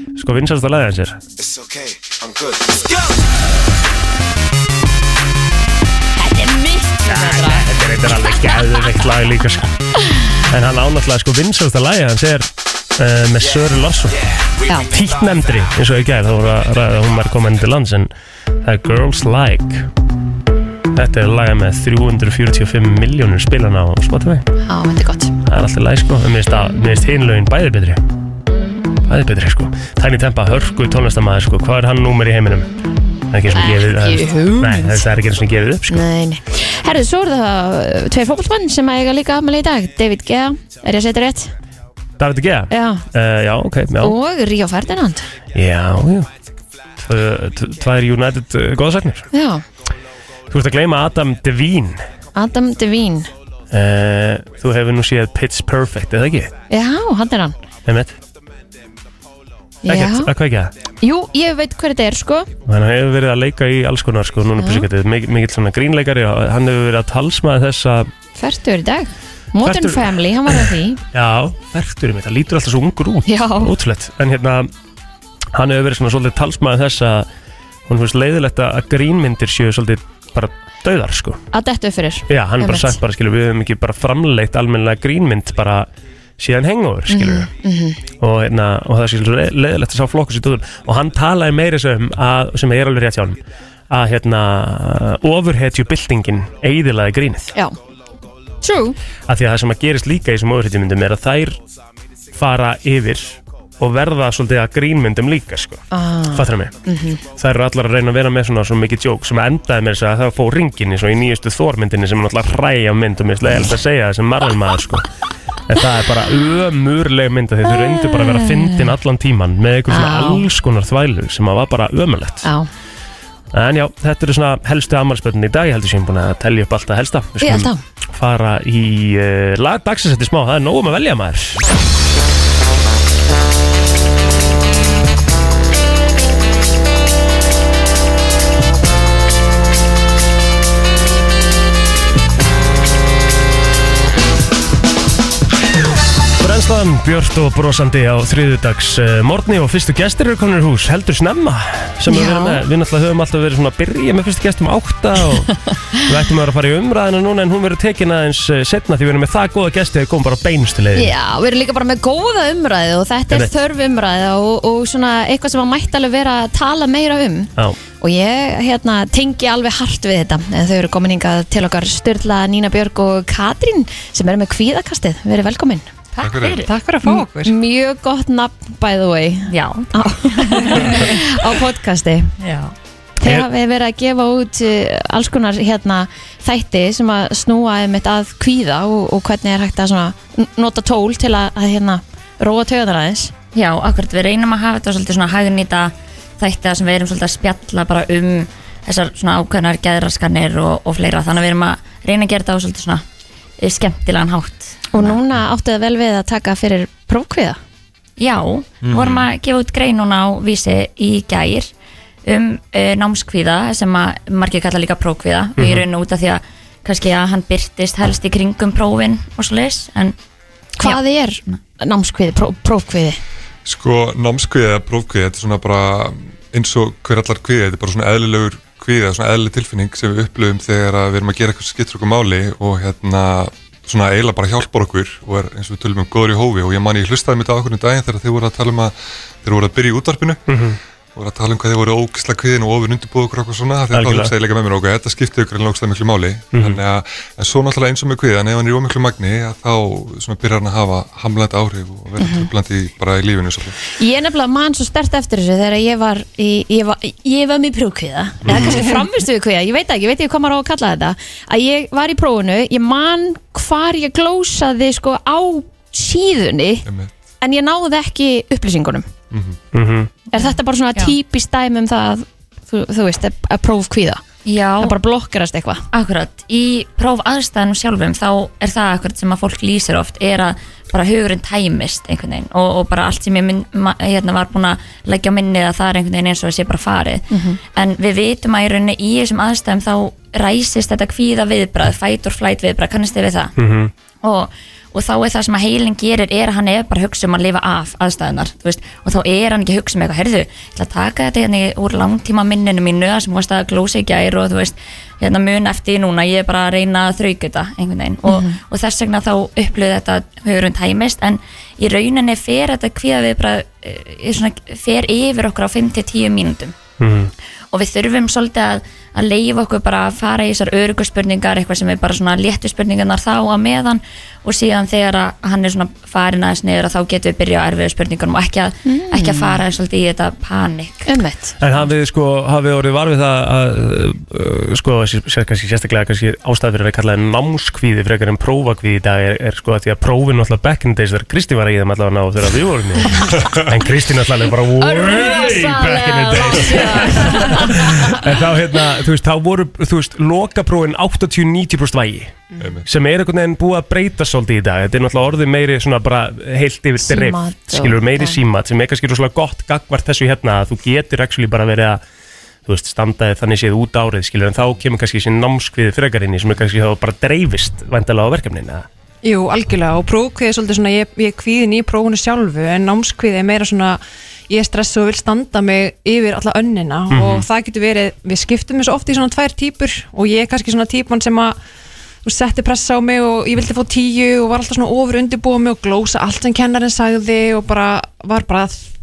sko vinsallasta lagið hans er It's okay, I'm good. þetta er miklu betra þetta er alveg geðveikt lag líka sko en hann ánáttúrulega sko vinsallasta lagið hans er uh, með Söru Larsson Já. Fíknemndri, eins og ég gæði þá voru að ræða að hún var komin til lands en það er Girls Like Þetta er laga með 345 miljónir spilana á Spotify Já, þetta er gott Það er alltaf læg sko En Mér finnst að- mér finnst hinn lögin bæði betri Bæði betri sko Tiny Tempa, hörku tónlistamæður sko Hvað er hann númer í heiminum? Það er ekki svona gefið það er- Ekki hugmynd. Nei, það er- það er ekki svona gefið upp sko Nei, nei Herðu, svo eru það uh, tveir fókbaltmann sem að eiga líka afmæli í dag David Gea, er ég að setja rétt? David Gea? Já Uh, já, ok, já, Og Ríó Ferdinand já, já. Tvö- tv- Tvær United uh, góðsagnir Já, Þú ert að gleyma Adam Devine Adam Devine uh, Þú hefur nú séð Pitch Perfect, eða ekki? Já, hann er hann Emmett, Já, ekkert, að hvað ekki það? jú, ég veit hver þetta er sko Hann hefur verið að leika í alls konar sko, núna Já. písikatið, mikill svona grínleikari og hann hefur verið að talsmaði þess að Fertur í dag Modern Fertugur. Family, hann var að því Já, verkturinn mitt, það lítur alltaf svo ungur út Já, Útlætt, en hérna hann hefur verið svona svolítið talsmaðið þess að hún finnst leiðilegt að að grínmyndir séu svolítið bara döðar sko að dettu fyrir Já, hann er bara Einmitt. sagt bara, skilur, við höfum ekki bara framleitt almennilega grínmynd bara síðan hengur, skilur Mhm. og, hérna, og það sé leið- leiðilegt að sá flokkur sér döður og hann talaði meira sem að, sem er alveg rétt hjá hann að hérna ofurhetju byltingin eigðilaði grínið Já True af því að það sem að gerist líka í þessum ofurhetjumyndum er að þær fara yfir og verða svolítið að grínmyndum líka sko. ah. fattur það mig Mm-hmm. þær eru allar að reyna að vera með svona svo mikið jók sem endaði með þess að það fór ringin svo í nýjustu þórmyndinni sem er alltaf hræja mynd og mér slega held að segja það sem marðin maður sko. en það er bara ömurleg mynd að þau reyndu bara að vera fyndin allan tíman með einhver svona Á. alls konar þvælu sem að var bara ömurlegt Já, en já, þetta eru svona helstu amalspöldin í dag ég heldur sem ég er búin að telja upp alltaf helsta Við ég held skulum- á fara í uh, lag dagsins eftir smá, það er nógum að velja maður Brennslan, Björt og brosandi á þriðudags uh, morgni og fyrstu gestir eru komin í hús, heldur snemma sem Já. við verðum með, við náttúrulega höfum alltaf verið svona að byrja með fyrstu gestum átta og Við ættum að vera að fara í umræðina núna en hún verður tekin aðeins setna því við erum með það góða gesti að koma bara á beinustu leiðin. Já, við erum líka bara með góða umræðu og þetta er Einmitt. þörf umræða og, og svona eitthvað sem að mætti alveg vera að tala meira um Já, og ég hérna tengi alveg hart við þetta en þau eru komin hingað til okkar Sturla, Nína Björg og Katrín sem eru með kvíðakastið, verið velkomin Takk fyrir. Takk fyrir að fá okkur. Mjög gott nafn by the way Já. á, á podcasti Já. Ég- Þeir hafið verið að gefa út eh, alls konar hérna, þætti sem að snúa einmitt að kvíða og, og hvernig er hægt að svona, n- nota tól til að, að hérna, róa töðar aðeins Já, akkurat, við reynum að hafa þetta svolítið svona hagnýta þætti þar sem við erum svolítið að spjalla bara um þessar svona ákveðnar geðraskanir og, og fleira, þannig að við erum að reyna að gera þetta á svolítið svona eh, skemmtilegan hátt og núna áttuðu vel við að taka fyrir prófkviða Já, vorum að gefa út grein núna á vísi í gær um uh, námskvíða sem að margir kalla líka prófkvíða og ég raun út af því að kannski að hann byrtist helst í kringum prófin og svo leis en Hvað er námskviði, pró, prófkviði? Sko, námskviði eða prófkviði, þetta er svona bara eins og hver allar kviði, þetta er bara svona eðlilegur kviði, svona eðlileg tilfinning sem við upplöfum þegar að við erum að gera eitthvað sem skiptir okkur máli og hérna svona eiginlega bara hjálpar okkur og er eins og við tölum um góður í hófi og ég man ég hlustaði mitt á okkur um daginn þegar þeir voru að tala um að þeir voru að byrja í útvarpinu og voru að tala um hvað þeir voru ógisla kviðin og ofin undirbúið okkur okkur svona þegar Algjörlega. það hugsaði líka með mér okkur, þetta skipti okkur en lókstæð miklu máli þannig að en svo náttúrulega eins og með kviðan ef hann er í ómiklu magni að þá svona byrjar hann að hafa hamlandi áhrif og verður tröflandi bara í lífinu svolítið. Ég er nefnilega mann svo stert eftir þessu þegar ég var, í, ég var, ég var með prófkviða eða kannski framistu við kviða, ég veit það ekki, ég veit ekki hvað maður á að kalla þetta að ég var í prófunu, ég man hvar ég glósaði sko á síðunni Einmitt. en ég náði ekki upplýsingunum Mhm, Er þetta bara svona Já. típist dæmi um það að, þú, þú veist, að- að prófkviða já, það bara blokkarast eitthvað Akkurat, í próf aðstæðanum sjálfum þá er það akkurat sem að fólk lýsir oft er að bara hugurinn tæmist einhvern veginn og, og bara allt sem ég minn, ma, hérna var búin að leggja á minnið að það er einhvern veginn eins og það sé bara farið en við vitum að í rauninni í þessum mhm, aðstæðum þá ræsist þetta kvíða viðbrað, fight or flight viðbrað kannist þið við það? -hmm. og, og þá er það sem að heilin gerir er að hann er bara að hugsa um að lifa af aðstæðunar þú veist, og þá er hann ekki að hugsa um eitthvað herðu, ég ætla að taka þetta hérna í- úr langtíma minninu mínu það sem varst að glósa í gær og þú veist, hérna mun eftir því núna ég er bara að reyna að þrauka þetta einhvern veginn og, Mhm. og þess vegna þá upplöðu þetta hugurinn tæmist en í rauninni fer þetta kvíða við bara svona, fer yfir okkur á 5-10 mínútum mhm. og við þurfum svolítið að, að leifa okkur bara að fara í þessar örugu spurningar eitthvað sem er bara svona léttu spurningarnar þá að meðan og síðan þegar að hann er svona farin aðeins niður að þá getum við byrjað á erfiðu spurningunum og ekki að, ekki að fara svolítið í þetta panik Ömmett En hafið þið sko, hafið þið orðið varfið það að, uh, sko, sér, sér, kannski sérstaklega kannski ástæð fyrir að við kallaði námskvíði frekar en prófakvíði í dag er, er sko að því að prófin náttúrulega back in the days þegar Kristín var í þeim allavega ná þegar við vorum í þeim. En Kristín náttúrulega bara way back in the days. En þá hérna, þú veist, þá voru, þú veist, lokaprófin 80-90% vægi einmitt. sem er einhvern veginn búið að breyta svolítið í dag þetta er náttúrulega orðið meiri svona bara heilt yfir Símat drift, og- skilur meiri já. símat sem er kannski rosalega gott gagvart þessu hérna að þú getur actually bara verið að þú veist, standaði þannig séð út árið skilur en þá kemur kannski þessi námskviði fregarinni sem er kannski þá bara dreifist vandalega á verkefninu eða? Jú, algjörlega og prófkvið er svolítið svona, ég, ég er kvíðin í prófunu sjálfu en námskvið er meira svona ég er stressu og vil standa mig yfir alla önnina Mhm. og það getur verið við skiptum þessu oft í svona tvær típur og ég er kannski svona típan sem að þú setti pressa á mig og ég vildi fá tíu og var alltaf svona ofur undirbúið mig og glósa allt sem kennarinn sagði og bara var bara